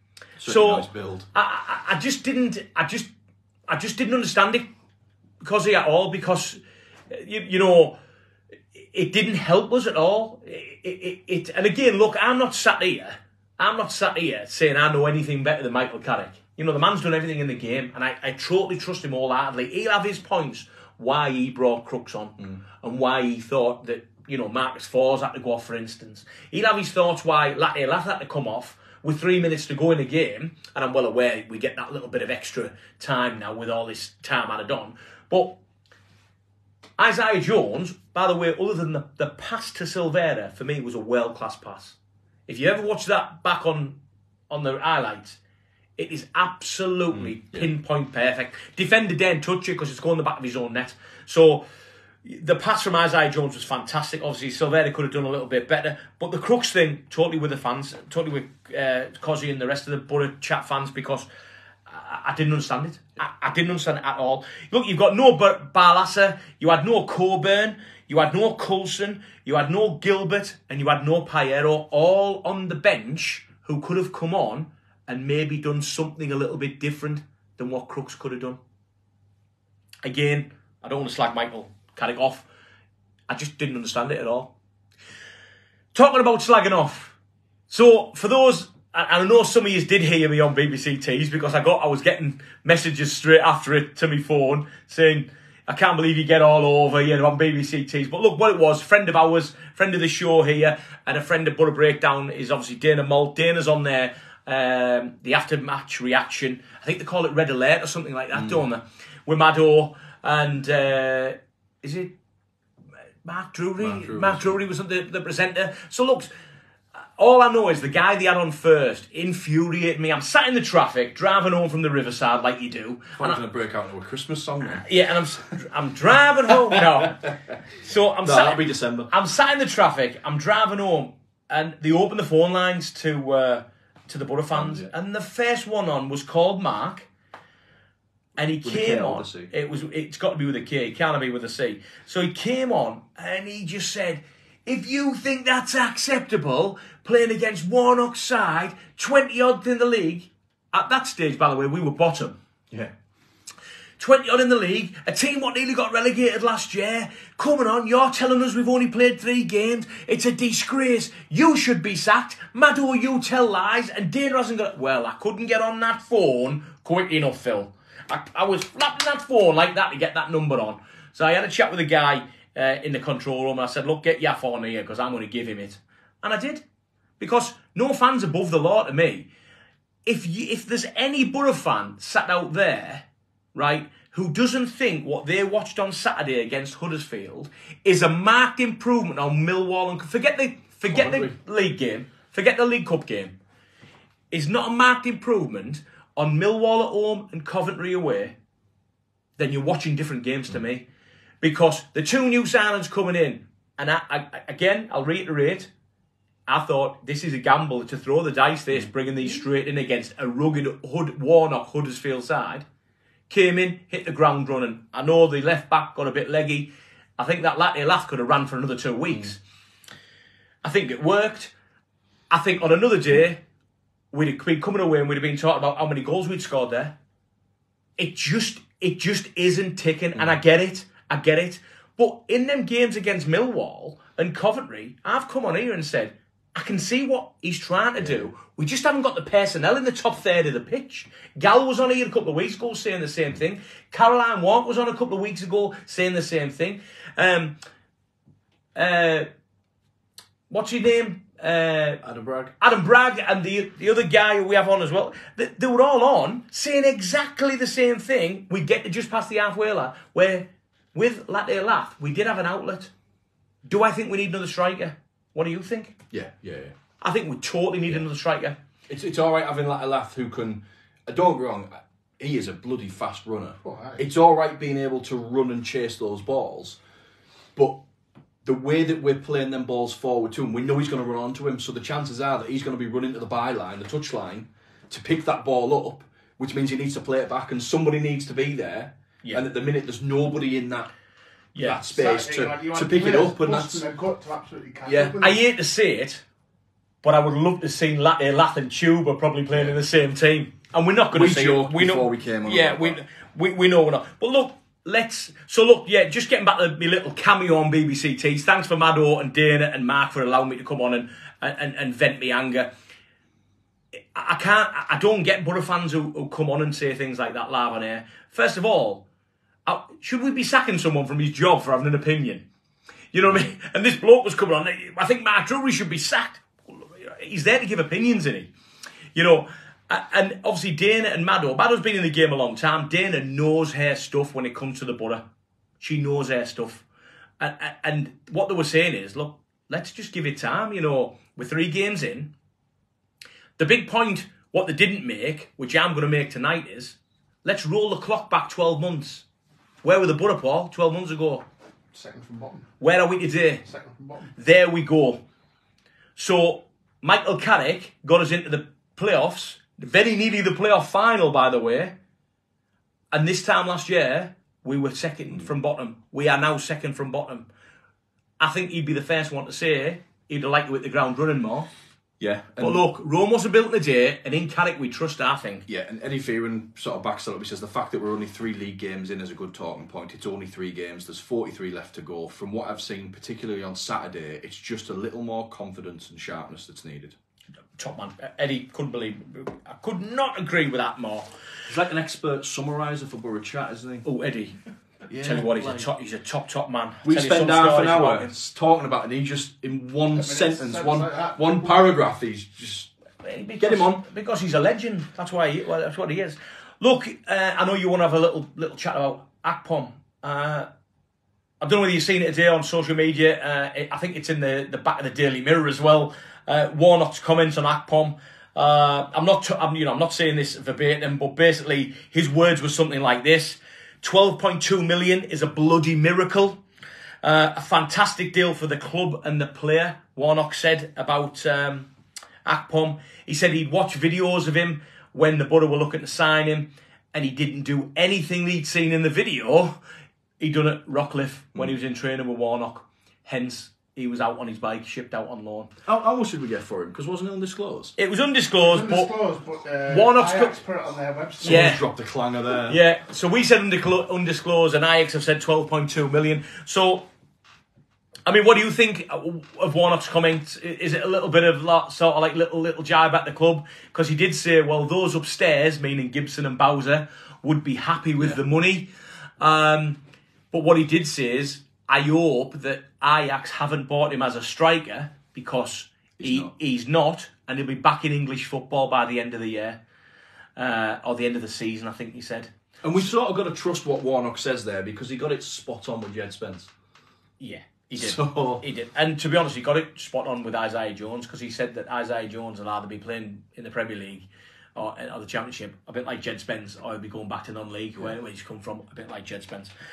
Certainly So nice build. I, I, I just didn't. I just, I just didn't understand it because he at all. Because you, you know, it didn't help us at all. It, it, it, and again, look, I'm not sat here. I'm not sat here saying I know anything better than Michael Carrick. You know, the man's done everything in the game, and I, I totally trust him All wholeheartedly. He'll have his points why he brought Crooks on mm. and why he thought that, you know, Marcus Forss had to go off, for instance. He'll have his thoughts why Latte Lath had to come off with three minutes to go in a game, and I'm well aware we get that little bit of extra time now with all this time added on. But Isaiah Jones, by the way, other than the, the pass to Silvera, for me was a world class pass. If you ever watch that back on on the highlights, it is absolutely pinpoint perfect. Defender didn't touch it because it's going the back of his own net. So the pass from Isaiah Jones was fantastic. Obviously, Silvera could have done a little bit better. But the Crooks thing, totally with the fans, totally with uh, Cozzy and the rest of the Boro chat fans because I, I didn't understand it. I, I didn't understand it at all. Look, you've got no Bar- Barlaser, you had no Coburn, you had no Coulson, you had no Gilbert, and you had no Piero, all on the bench who could have come on and maybe done something a little bit different than what Crooks could have done. Again, I don't want to slag Michael Carrick off. I just didn't understand it at all. Talking about slagging off. So for those, I know some of you did hear me on BBC Tees because I got, I was getting messages straight after it to my phone saying, "I can't believe you get all over, you know, on BBC Tees." But look, what it was, friend of ours, friend of the show here, and a friend of Boro Breakdown is obviously Dana Malt. Dana's on there, um, the after match reaction. I think they call it Red Alert or something like that, don't they? With Mado and uh, is it Mark Drury? Mark Drury, Mark Drury was the, the presenter. So look, all I know is the guy they had on first infuriated me. I'm sat in the traffic, driving home from the riverside like you do. I'm And going to break out into a Christmas song then. yeah, and I'm s- I'm driving home. No, so I'm No, sat. that'll be December. I'm sat in the traffic. I'm driving home, and they open the phone lines to uh, to the Boro fans, Yeah. and the first one on was called Mark, and he a came on. It was. It's got to be with a K. It can't be with a C. So he came on, and he just said. If you think that's acceptable, playing against Warnock's side, 20 odd in the league, at that stage, by the way, we were bottom. Yeah. 20 odd in the league, a team what nearly got relegated last year. Coming on, you're telling us we've only played three games. It's a disgrace. You should be sacked. Mado, you tell lies, and Dana hasn't got. Well, I couldn't get on that phone quick enough, Phil. I, I was flapping that phone like that to get that number on. So I had a chat with a guy uh, in the control room, and I said, Look, get your phone here because I'm going to give him it. And I did. Because no fan's above the law to me if you, if there's any Boro fan sat out there, right, who doesn't think what they watched on Saturday against Huddersfield is a marked improvement on Millwall and forget the forget the league game, forget the League Cup game, is not a marked improvement on Millwall at home and Coventry away, then you're watching different games to me, because the two new signings coming in, and I, I, again I'll reiterate. I thought this is a gamble to throw the dice this, mm. bringing these straight in against a rugged Hood, Warnock Huddersfield side. Came in, hit the ground running. I know the left back got a bit leggy. I think that Latte Lath could have ran for another two weeks. Mm. I think it worked. I think on another day, we'd have been coming away and we'd have been talking about how many goals we'd scored there. It just, it just isn't ticking, and I mm. get it, I get it. But in them games against Millwall and Coventry, I've come on here and said, I can see what he's trying to do. We just haven't got the personnel in the top third of the pitch. Gal was on here a couple of weeks ago saying the same thing. Caroline Walk was on a couple of weeks ago saying the same thing. Um, uh, what's your name? Uh, Adam Bragg. Adam Bragg and the the other guy who we have on as well, they, they were all on saying exactly the same thing. We get to just past the halfway line where with Latte Lath, we did have an outlet. Do I think we need another striker? What do you think? Yeah, yeah, yeah. I think we totally need another striker. It's it's all right having like a laugh who can. uh, Don't get wrong. He is a bloody fast runner. Oh, it's all right being able to run and chase those balls, but the way that we're playing them balls forward to him, we know he's going to run onto him. So the chances are that he's going to be running to the byline, the touch line, to pick that ball up, which means he needs to play it back, and somebody needs to be there. Yeah. And at the minute, there's nobody in that Yeah. that space Exactly, to, you want- you to pick it up, and busting that's their gut to absolutely catch Yeah. up I them. hate to say it, but I would love to see Latte Lath and Chuba probably playing in the same team. And we're not going to see joked it. We know, before we came on Yeah, we, we we know we're not. But look, let's. So look, yeah, just getting back to my little cameo on BBC Tees. Thanks for Maddo and Dana and Mark for allowing me to come on and and, and vent my anger. I I can't. I don't get Boro fans who, who come on and say things like that live on air. First of all, uh, Oh, should we be sacking someone from his job for having an opinion? You know what I mean? And this bloke was coming on. I think Mark Drury should be sacked. He's there to give opinions, isn't he? You know, and obviously Dana and Maddo. Maddo's been in the game a long time. Dana knows her stuff when it comes to the Boro. She knows her stuff. And, and- and what they were saying is, look, let's just give it time. You know, we're three games in. The big point, what they didn't make, which I'm going to make tonight, is let's roll the clock back 12 months. Where were the Boro, Paul, 12 months ago? Second from bottom. Where are we today? Second from bottom. There we go. So Michael Carrick got us into the playoffs, very nearly the playoff final, by the way. And this time last year, we were second from bottom. We are now second from bottom. I think he'd be the first one to say he'd have liked to hit the ground running more. Yeah. But look, Rome wasn't built in a day, and in Carrick we trust, I think. Yeah, and Eddie Fearon sort of backs that up. He says the fact that we're only three league games in is a good talking point. It's only three games. There's 43 left to go. From what I've seen, particularly on Saturday, it's just a little more confidence and sharpness that's needed. Top man. Eddie couldn't believe I could not agree with that more. He's like an expert summariser for Boro Chat, isn't he? Oh, Eddie. Yeah, Tell you what, he's like- a top he's a top top man. We Tell spend half an hour about him. talking about it, and he just in one minutes, sentence, sentence one like one paragraph, he's just Because, Get him on. because he's a legend. That's why. He, well, that's what he is. Look, uh, I know you want to have a little little chat about Akpom. Uh, I don't know whether you've seen it today on social media. Uh, it, I think it's in the, the back of the Daily Mirror as well. Uh, Warnock's comments on Akpom. Uh, I'm not, t- I'm, you know, I'm not saying this verbatim, but basically his words were something like this: 12.2 million is a bloody miracle. Uh, a fantastic deal for the club and the player. Warnock said about um, Akpom. He said he'd watch videos of him when the Boro were looking to sign him, and he didn't do anything he'd seen in the video. He'd done at Rockliffe when he was in training with Warnock. Hence, he was out on his bike, shipped out on loan. how, how much did we get for him? Because wasn't it undisclosed? It was undisclosed, but Undisclosed, but uh, Warnock's Ajax co- put it on their website. Yeah. Someone's dropped a clanger there. Yeah, so we said undisclo- undisclosed, and Ajax have said 12.2 million. So, I mean, what do you think of Warnock's comment? Is it a little bit of lot, sort of like little little jibe at the club? Because he did say, well, those upstairs, meaning Gibson and Bausor, would be happy with the money. Um, but what he did say is, I hope that Ajax haven't bought him as a striker because he, not. he's not, and he'll be back in English football by the end of the year. Uh, or the end of the season, I think he said. And we sort of got to trust what Warnock says there because he got it spot on with Jed Spence. Yeah, he did. So- He did. And to be honest, he got it spot on with Isaiah Jones because he said that Isaiah Jones will either be playing in the Premier League or, or the Championship, a bit like Jed Spence, or he'll be going back to non-league where, where he's come from, a bit like Jed Spence.